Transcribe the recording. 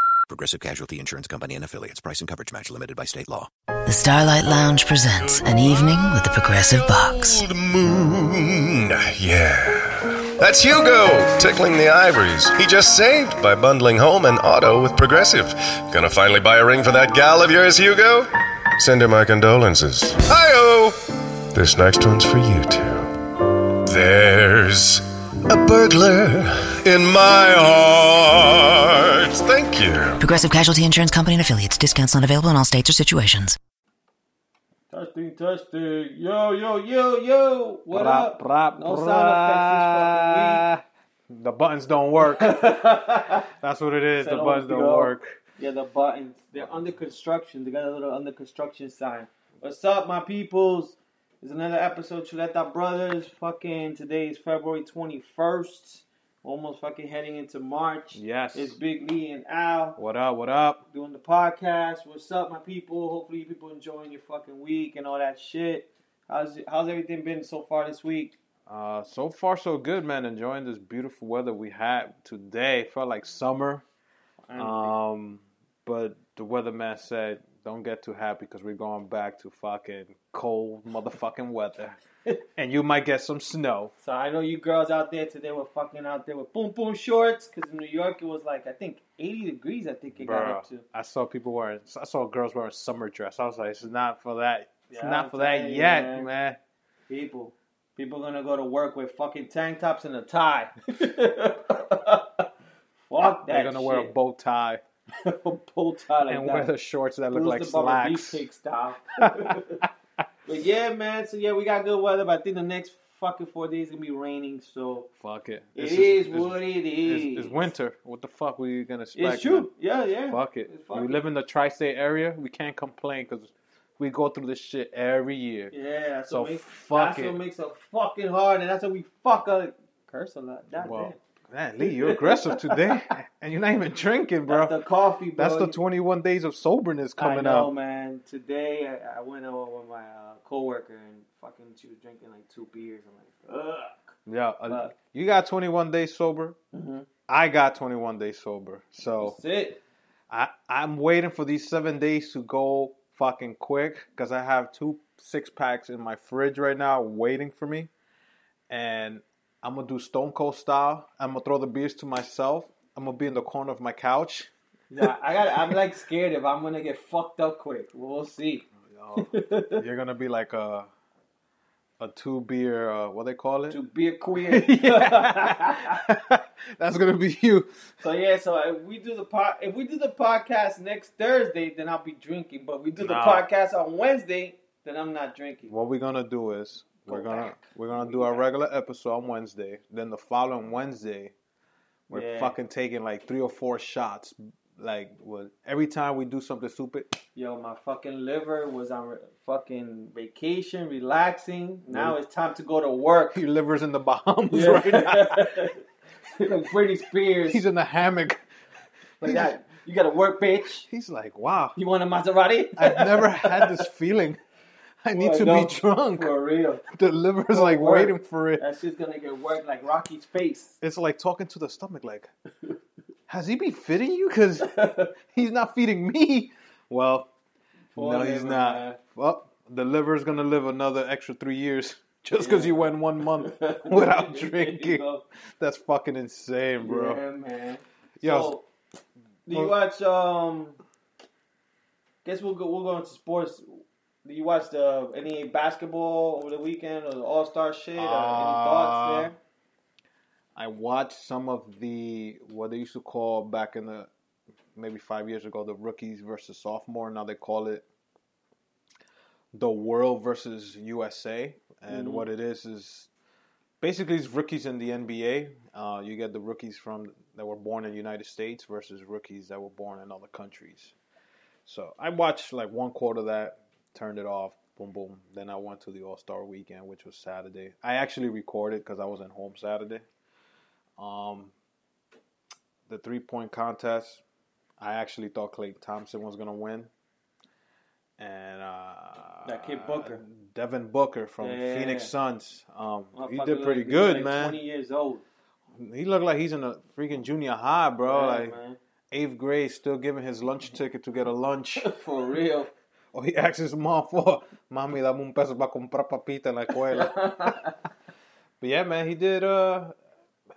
Progressive Casualty Insurance Company and affiliates. Price and coverage match limited by state law. The Starlight Lounge presents an evening with the Progressive Box. The moon, yeah. That's Hugo tickling the ivories. He just saved by bundling home and auto with Progressive. Gonna finally buy a ring for that gal of yours, Hugo? Send her my condolences. Hi-oh! This next one's for you too. There's a burglar in my heart. Thank you. Progressive Casualty Insurance Company and affiliates. Discounts not available in all states or situations. Testing, testing. Yo, yo, yo, yo. What Brah, up? brah, no sound effects The buttons don't work. That's what it is. Said The buttons don't go. work. this fucking week. Yeah, the buttons. They're under construction. They got a little under construction sign. What's up, my peoples? It's another episode, Chuleta Brothers. Fucking today is February 21st. Almost fucking heading into March. Yes. It's Big Lee and Al. What up? What up? doing the podcast. What's up, my people? Hopefully, you people enjoying your fucking week and all that shit. How's how's everything been so far this week? Uh, so far, so good, man. Enjoying this beautiful weather we had today. Felt like summer. Um, but the weatherman said, "Don't get too happy because we're going back to fucking cold motherfucking weather, and you might get some snow." so I know you girls out there today were fucking out there with boom boom shorts because in New York it was like I think 80 degrees. I think it got up to. I saw people wearing. I saw girls wearing summer dress. I was like, "It's not for that. It's Yeah, not I'm for that you, yet, man. man." People, people gonna go to work with fucking tank tops and a tie. Fuck that. They're gonna wear a bow tie bow tie like and that. wear the shorts that look Bruce like slacks. beefcake style. but yeah, man. So yeah, we got good weather. But I think the next fucking four days gonna be raining. So Fuck it. it is, it is. It's, it's winter. What the fuck were you gonna expect? It's true. man? Yeah, yeah. Fuck it. It's We fucking- live in the tri-state area. We can't complain because we go through this shit every year. Yeah, that's So what makes fuck that's it. what makes it fucking hard, and that's what we fuck up. Curse a lot. That Well, man, Lee, you're aggressive today, and you're not even drinking, bro. That's the coffee, bro. That's the 21 days of soberness coming I know, out. man. Today I, I went over with my uh, coworker and fucking she was drinking like two beers. I'm like, ugh. Yeah, uh, you got 21 days sober. Mhm. I got 21 days sober. So That's it. I, I'm waiting for these seven days to go fucking quick because I have two six packs in my fridge right now waiting for me. And I'm to do Stone Cold style. I'm to throw the beers to myself. I'm to be in the corner of my couch. Nah, I got. I'm like scared if I'm gonna get fucked up quick. We'll see. You're going to be like a, a two beer, uh, what they call it? Two beer a queer. That's to be you. so yeah, so if we do the pod, if we do the podcast next Thursday, then I'll be drinking. But we do the Nah. podcast on Wednesday, then I'm not drinking. What we're gonna do is Go we're gonna back. we're gonna do our regular episode on Wednesday. Then the following Wednesday, we're Yeah. fucking taking like three or four shots. Like what? Every time we do something stupid, Yo, my fucking liver was on re- fucking vacation, relaxing. Now it's time to go to work. your liver's in the Bahamas Yeah. right now. like Britney Spears. He's in the hammock. like that. You gotta work, bitch. He's like, wow, You want a Maserati? I've never had this feeling. I need Well, to no, be drunk. For real. The liver's like work. waiting for it. That shit's gonna get worked like Rocky's face. It's like talking to the stomach. Like, has he been feeding you? Because he's not feeding me. Well, Poor no, he's not. man. Well, the liver's gonna live another extra three years just because Yeah. you went one month without drinking. That's fucking insane, bro. Yeah, man. Yo, so, do you watch? Um, guess we'll go. We'll go into sports. Do you watch the any basketball over the weekend or the All Star shit? or any Uh, thoughts there? I watched some of the what they used to call back in the maybe five years ago the rookies versus sophomore. Now they call it the world versus USA. And Mhm. what it is is basically it's rookies in the NBA. Uh, you get the rookies from that were born in the United States versus rookies that were born in other countries. So I watched like one quarter of that, turned it off, boom, boom. Then I went to the All Star weekend, which was Saturday. I actually recorded because I wasn't home Saturday. Um, the three point contest, I actually thought Klay Thompson was gonna win, and uh, That kid Booker. Devin Booker from Yeah. Phoenix Suns. Um, he did pretty like- good, like man. Twenty years old, He looked like he's in a freaking junior high, bro. Yeah, like man. eighth grade, still giving his lunch ticket to get a lunch. for real. Or he asks his mom for, mami, dame un peso para comprar papita en la escuela. but yeah, man, he did. Uh,